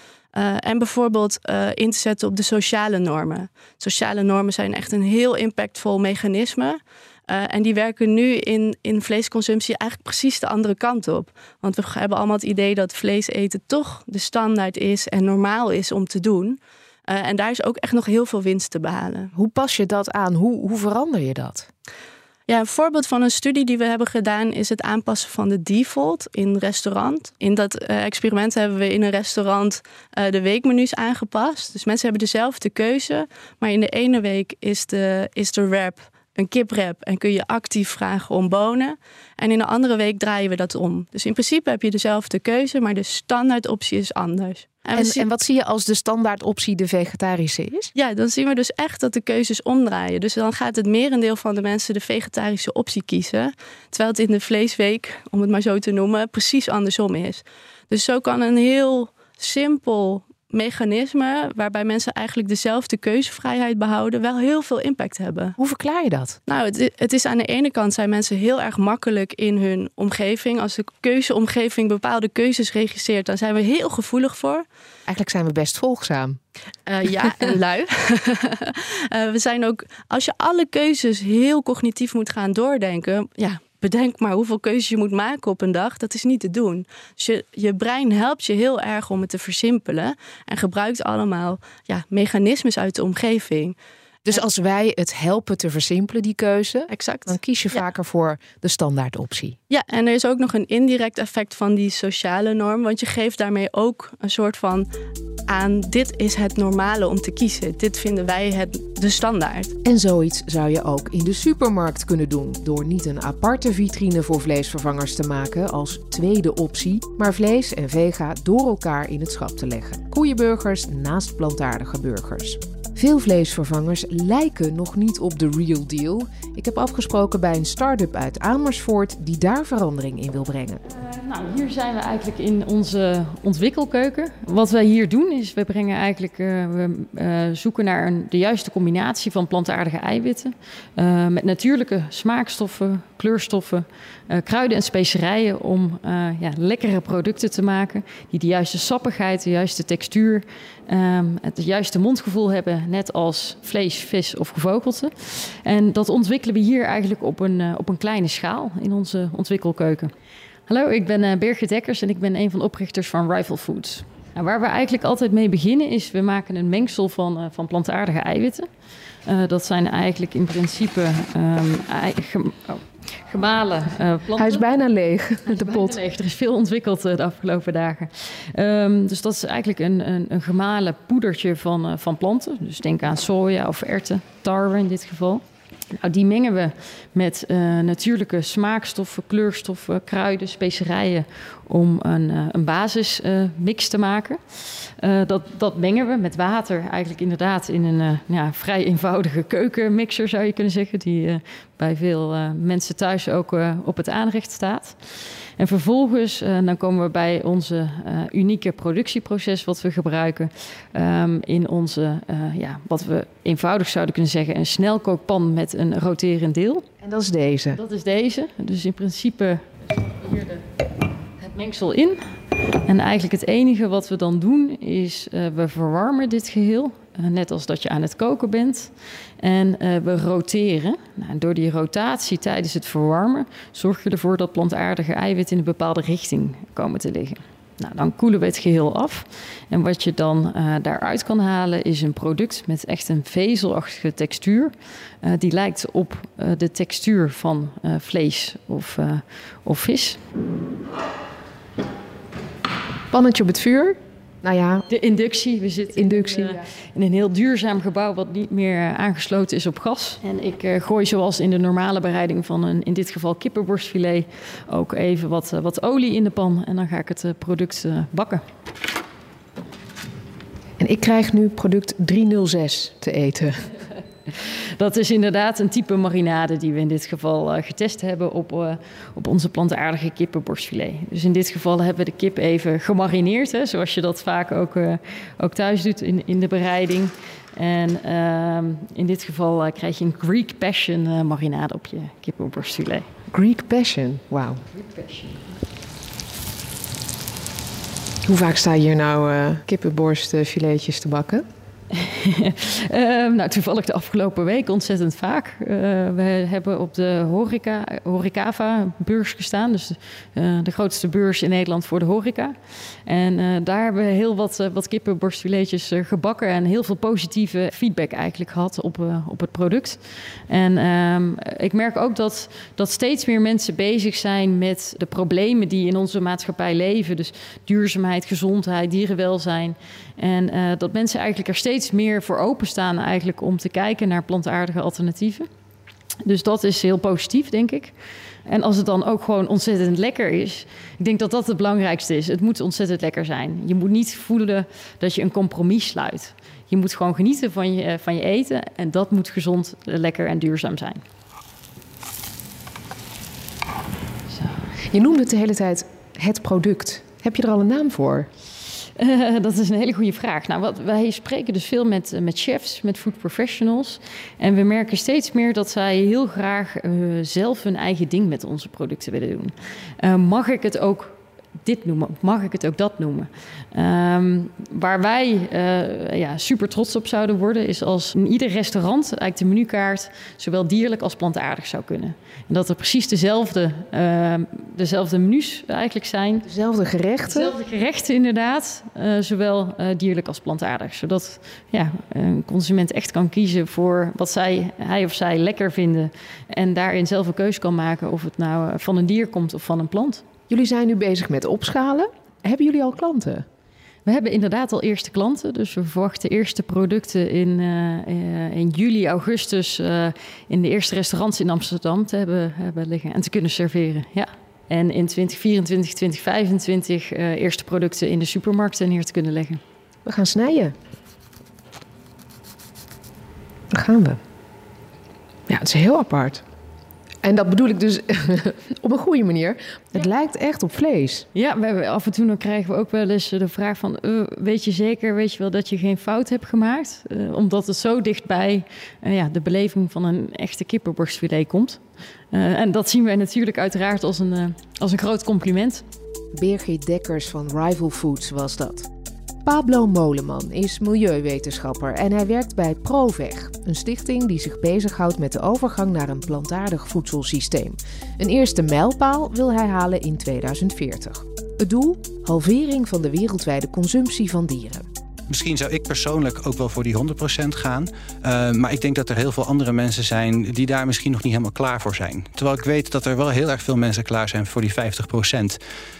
Uh, en bijvoorbeeld in te zetten op de sociale normen. Sociale normen zijn echt een heel impactvol mechanisme. Uh, en die werken nu in, in vleesconsumptie eigenlijk precies de andere kant op. Want we hebben allemaal het idee dat vlees eten toch de standaard is en normaal is om te doen. Uh, en daar is ook echt nog heel veel winst te behalen. Hoe pas je dat aan? Hoe, hoe verander je dat? Ja, een voorbeeld van een studie die we hebben gedaan is het aanpassen van de default in restaurant. In dat uh, experiment hebben we in een restaurant uh, de weekmenu's aangepast. Dus mensen hebben dezelfde keuze, maar in de ene week is de, is de wrap een kiprep en kun je actief vragen om bonen. En in een andere week draaien we dat om. Dus in principe heb je dezelfde keuze, maar de standaardoptie is anders. En, en, en, wat zie je als de standaardoptie de vegetarische is? Ja, dan zien we dus echt dat de keuzes omdraaien. Dus dan gaat het merendeel van de mensen de vegetarische optie kiezen. Terwijl het in de vleesweek, om het maar zo te noemen, precies andersom is. Dus zo kan een heel simpel mechanismen waarbij mensen eigenlijk dezelfde keuzevrijheid behouden, wel heel veel impact hebben. Hoe verklaar je dat? Nou, het, het, is aan de ene kant zijn mensen heel erg makkelijk in hun omgeving. Als de keuzeomgeving bepaalde keuzes regisseert, dan zijn we heel gevoelig voor. Eigenlijk zijn we best volgzaam. Uh, ja, en lui. uh, we zijn ook, als je alle keuzes heel cognitief moet gaan doordenken, ja, bedenk maar hoeveel keuzes je moet maken op een dag. Dat is niet te doen. Dus je, je brein helpt je heel erg om het te versimpelen. En gebruikt allemaal ja, mechanismes uit de omgeving. Dus als wij het helpen te versimpelen, die keuze, exact. dan kies je vaker voor de standaardoptie. Ja, en er is ook nog een indirect effect van die sociale norm. Want je geeft daarmee ook een soort van aan: dit is het normale om te kiezen. Dit vinden wij het, de standaard. En zoiets zou je ook in de supermarkt kunnen doen. Door niet een aparte vitrine voor vleesvervangers te maken als tweede optie, maar vlees en vega door elkaar in het schap te leggen. Koeienburgers naast plantaardige burgers. Veel vleesvervangers lijken nog niet op de real deal. Ik heb afgesproken bij een start-up uit Amersfoort die daar verandering in wil brengen. Uh, nou, hier zijn we eigenlijk in onze ontwikkelkeuken. Wat wij hier doen is, we brengen eigenlijk, uh, we uh, zoeken naar een, de juiste combinatie van plantaardige eiwitten met natuurlijke smaakstoffen, kleurstoffen, kruiden en specerijen om ja, lekkere producten te maken die de juiste sappigheid, de juiste textuur, um, het juiste mondgevoel hebben, net als vlees, vis of gevogelte. En dat ontwikkelen we hier eigenlijk op een, op een kleine schaal in onze ontwikkelkeuken. Hallo, ik ben uh, Birgit Dekkers en ik ben een van de oprichters van Rival Foods. Nou, waar we eigenlijk altijd mee beginnen is, we maken een mengsel van, uh, van plantaardige eiwitten. Dat zijn eigenlijk in principe um, gem oh, gemalen planten. Hij is bijna leeg, is de pot. Leeg. Er is veel ontwikkeld de afgelopen dagen. Um, dus dat is eigenlijk een, een, een gemalen poedertje van, van planten. Dus denk aan soja of erten, tarwe in dit geval. Nou, die mengen we met uh, natuurlijke smaakstoffen, kleurstoffen, kruiden, specerijen om een, uh, een basismix uh, te maken. dat, dat mengen we met water eigenlijk inderdaad in een ja, vrij eenvoudige keukenmixer zou je kunnen zeggen, die bij veel mensen thuis ook op het aanrecht staat. En vervolgens uh, dan komen we bij onze uh, unieke productieproces wat we gebruiken um, in onze, uh, ja, wat we eenvoudig zouden kunnen zeggen, een snelkookpan met een roterend deel. En dat is deze? Dat is deze. Dus in principe hier de, het mengsel in. En eigenlijk het enige wat we dan doen is we verwarmen dit geheel. net als dat je aan het koken bent. En uh, we roteren. Nou, door die rotatie tijdens het verwarmen zorg je ervoor dat plantaardige eiwitten in een bepaalde richting komen te liggen. Nou, dan koelen we het geheel af. En wat je dan daaruit kan halen is een product met echt een vezelachtige textuur. Die lijkt op de textuur van vlees of, of vis. Pannetje op het vuur. Nou ja, de inductie. We zitten inductie, in, uh, in, een heel duurzaam gebouw wat niet meer uh, aangesloten is op gas. En ik uh, gooi zoals in de normale bereiding van een, in dit geval kippenborstfilet, ook even wat, wat olie in de pan. En dan ga ik het product bakken. En ik krijg nu product 306 te eten. Dat is inderdaad een type marinade die we in dit geval uh, getest hebben op, uh, op onze plantaardige kippenborstfilet. Dus in dit geval hebben we de kip even gemarineerd, hè, zoals je dat vaak ook, uh, ook thuis doet in, in de bereiding. En ehm, in dit geval krijg je een Greek Passion marinade op je kippenborstfilet. Greek Passion, wauw. Greek Passion. Hoe vaak sta je hier nou kippenborstfiletjes te bakken? Uh, nou, toevallig de afgelopen week ontzettend vaak. Uh, we hebben op de horeca, Horecava-beurs gestaan. Dus uh, de grootste beurs in Nederland voor de horeca. En eh, daar hebben we heel wat, wat kippenborstfiletjes gebakken. En heel veel positieve feedback eigenlijk gehad op, op het product. En ehm, ik merk ook dat, dat steeds meer mensen bezig zijn met de problemen die in onze maatschappij leven. Dus duurzaamheid, gezondheid, dierenwelzijn. En dat mensen eigenlijk er steeds meer voor openstaan eigenlijk om te kijken naar plantaardige alternatieven. Dus dat is heel positief, denk ik. En als het dan ook gewoon ontzettend lekker is, ik denk dat dat het belangrijkste is. Het moet ontzettend lekker zijn. Je moet niet voelen dat je een compromis sluit. Je moet gewoon genieten van je, van je eten en dat moet gezond, lekker en duurzaam zijn. Zo. Je noemde het de hele tijd het product. Heb je er al een naam voor? Uh, dat is een hele goede vraag. Nou, wat, wij spreken dus veel met, met chefs, met food professionals. En we merken steeds meer dat zij heel graag uh, zelf hun eigen ding met onze producten willen doen. Mag ik het ook dit noemen? Mag ik het ook dat noemen? Um, waar wij uh, ja, super trots op zouden worden, is als in ieder restaurant eigenlijk de menukaart zowel dierlijk als plantaardig zou kunnen. En dat er precies dezelfde, uh, dezelfde menus eigenlijk zijn. Dezelfde gerechten? Dezelfde gerechten, inderdaad. Uh, zowel dierlijk als plantaardig. Zodat ja, een consument echt kan kiezen voor wat zij, hij of zij lekker vinden. En daarin zelf een keuze kan maken of het nou van een dier komt of van een plant. Jullie zijn nu bezig met opschalen. Hebben jullie al klanten? We hebben inderdaad al eerste klanten. Dus we verwachten eerste producten in, uh, in juli, augustus uh, in de eerste restaurants in Amsterdam te hebben, hebben liggen en te kunnen serveren. Ja. En in 2024, 2025 eerste producten in de supermarkten neer te kunnen leggen. We gaan snijden. Daar gaan we. Ja, het is heel apart. En dat bedoel ik dus op een goede manier. Het lijkt echt op vlees. Ja, we hebben, af en toe dan krijgen we ook wel eens de vraag van... Uh, weet je zeker, weet je wel dat je geen fout hebt gemaakt? Uh, omdat het zo dichtbij uh, ja, de beleving van een echte kippenborstfilet komt. en dat zien wij natuurlijk uiteraard als een, als een groot compliment. Birgit Dekkers van Rival Foods was dat. Pablo Moleman is milieuwetenschapper en hij werkt bij Proveg, een stichting die zich bezighoudt met de overgang naar een plantaardig voedselsysteem. Een eerste mijlpaal wil hij halen in 2040. Het doel? Halvering van de wereldwijde consumptie van dieren. Misschien zou ik persoonlijk ook wel voor die 100% gaan. Uh, maar ik denk dat er heel veel andere mensen zijn die daar misschien nog niet helemaal klaar voor zijn. Terwijl ik weet dat er wel heel erg veel mensen klaar zijn voor die 50%.